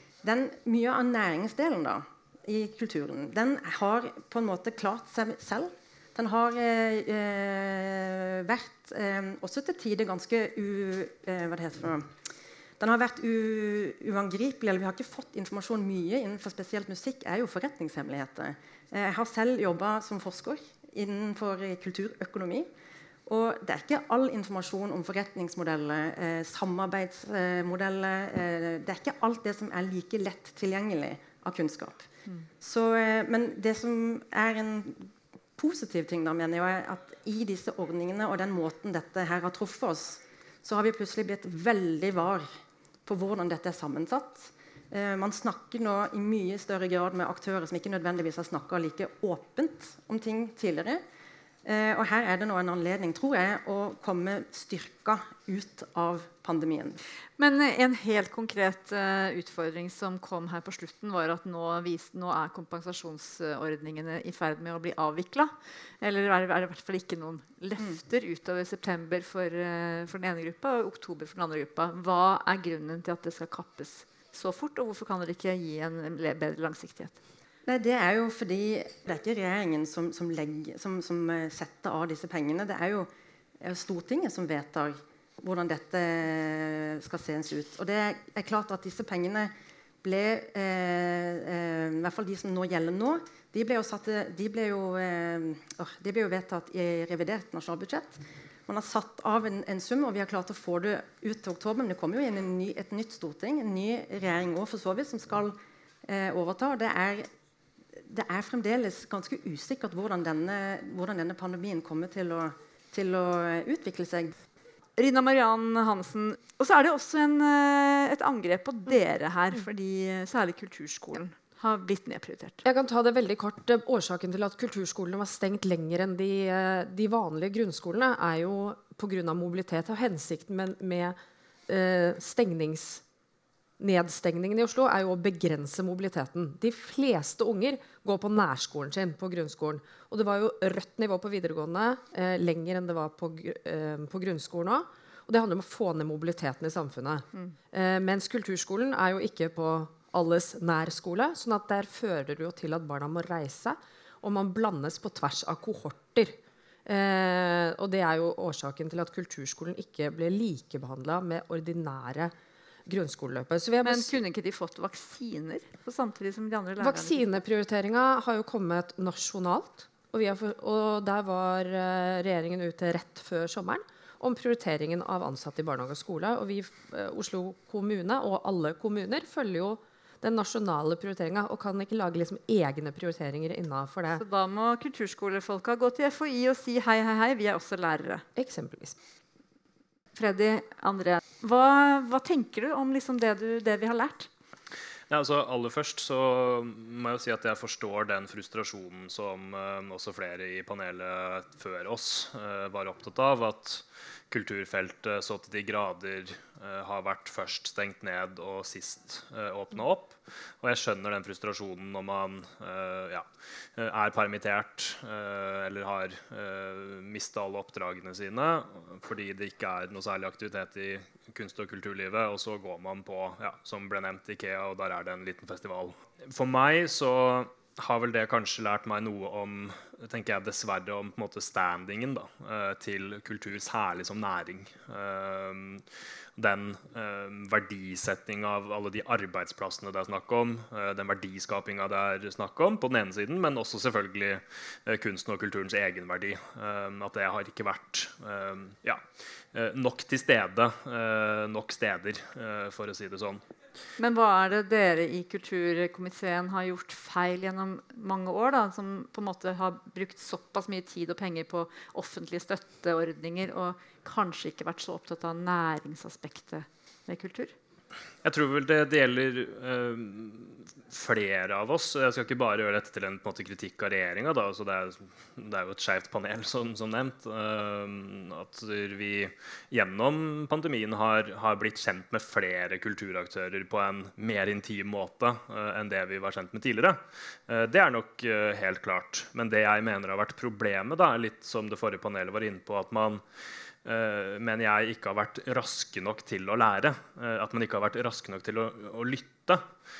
den, mye av næringsdelen da, i kulturen den har på en måte klart seg selv Den har eh, vært eh, også til tider ganske u... Eh, hva det heter for? Den har vært uangripelig, eller Vi har ikke fått informasjon mye innenfor spesielt musikk. er jo forretningshemmeligheter. Jeg har selv jobba som forsker innenfor kulturøkonomi. Og det er ikke all informasjon om forretningsmodeller, eh, samarbeidsmodeller eh, Det er ikke alt det som er like lett tilgjengelig av kunnskap. Mm. Så, eh, men det som er en positiv ting, da, mener jeg, er at i disse ordningene og den måten dette her har truffet oss, så har vi plutselig blitt veldig var på hvordan dette er sammensatt. Eh, man snakker nå i mye større grad med aktører som ikke nødvendigvis har snakka like åpent om ting tidligere. Eh, og her er det nå en anledning tror jeg, å komme styrka ut av pandemien. Men en helt konkret uh, utfordring som kom her på slutten, var at nå, vis, nå er kompensasjonsordningene i ferd med å bli avvikla. Eller er det, er det, i hvert fall ikke noen løfter mm. utover september for, for, den ene gruppa og oktober for den andre gruppa. Hva er grunnen til at det skal kappes så fort, og hvorfor kan dere ikke gi en bedre langsiktighet? Nei, Det er jo fordi det er ikke regjeringen som, som, legger, som, som eh, setter av disse pengene. Det er jo, Stortinget som vedtar hvordan dette eh, skal ses ut. Og det er klart at disse pengene ble eh, eh, I hvert fall de som nå gjelder nå, de ble jo, satt, de ble jo, eh, de ble jo vedtatt i revidert nasjonalbudsjett. Man har satt av en, en, sum, og vi har klart å få det ut til oktober. Men det kommer jo inn ny, et nytt storting, en ny regjering også, for så vidt, som skal eh, overta. Det er det er fremdeles ganske usikkert hvordan denne, hvordan denne pandemien kommer til å, til å, utvikle seg. Rina Mariann Hansen, og så er det også en, eh, et angrep på dere her, fordi særlig kulturskolen har blitt nedprioritert. Jeg kan ta det veldig kort. Årsaken til at kulturskolene var stengt lenger enn de, eh, de vanlige grunnskolene, er jo pga. mobilitet. Og hensikten med, med uh, stengnings nedstengningen i Oslo er jo å begrense mobiliteten. De fleste unger går på nærskolen sin på grunnskolen. Og det var jo rødt nivå på videregående eh, lenger enn det var på, eh, på grunnskolen òg. Og det handler om å få ned mobiliteten i samfunnet. Mm. Eh, mens kulturskolen er jo ikke på alles nærskole. sånn at der fører det jo til at barna må reise, og man blandes på tvers av kohorter. Eh, og det er jo årsaken til at kulturskolen ikke ble likebehandla med ordinære grunnskoleløpet. Men kunne ikke de fått vaksiner på samtidig som de andre lærerne? Vaksineprioriteringa har jo kommet nasjonalt. Og, for, og der var uh, regjeringen ute rett før sommeren om prioriteringen av ansatte i barnehage og skole. Og vi, uh, Oslo kommune og alle kommuner følger jo den nasjonale prioriteringa og kan ikke lage liksom egne prioriteringer innafor det. Så da må kulturskolefolka gå til FHI og si hei, hei, hei, vi er også lærere? Eksempelvis. Freddy André, hva, hva tenker du om liksom det, du, det, vi har lært? Ja, altså, aller først så må jeg jo si at jeg forstår den frustrasjonen som uh, også flere i panelet før oss uh, var opptatt av. At kulturfeltet så til de grader uh, har vært først stengt ned og sist uh, åpna opp. Og jeg skjønner den frustrasjonen når man uh, ja, er permittert uh, eller har uh, mista alle oppdragene sine fordi det ikke er noe særlig aktivitet i kunst- og kulturlivet, og så går man på, ja, som ble nevnt, Ikea, og der er det en liten festival. For meg så har vel det kanskje lært meg noe om tenker jeg dessverre om på en måte standingen da, eh, til kultur, særlig som næring. Eh, den eh, verdisetting av alle de arbeidsplassene det er snakk om, den verdiskapinga det er snakk om, på den ene siden, men også selvfølgelig kunsten og kulturens egenverdi. at det har ikke vært ja, nok til stede nok steder, for å si det sånn. Men hva er det dere i kulturkomiteen har gjort feil gjennom mange år? da, Som på en måte har brukt såpass mye tid og penger på offentlige støtteordninger og kanskje ikke vært så opptatt av næringsaspektet ved kultur? Jeg tror vel det, det gjelder uh, flere av oss. Jeg skal ikke bare gjøre dette til en, en måte, kritikk av regjeringa. Altså det, det, er jo et skeivt panel, som, som nevnt. Uh, at vi gjennom pandemien har, har, blitt kjent med flere kulturaktører på en mer intim måte uh, enn det vi var kjent med tidligere. det er nok helt klart. Men det jeg mener har vært problemet, da, litt som det forrige panelet var inne på, at man uh, mener jeg ikke har vært raske nok til å lære. Uh, at man ikke har vært raske nok til å, å lytte.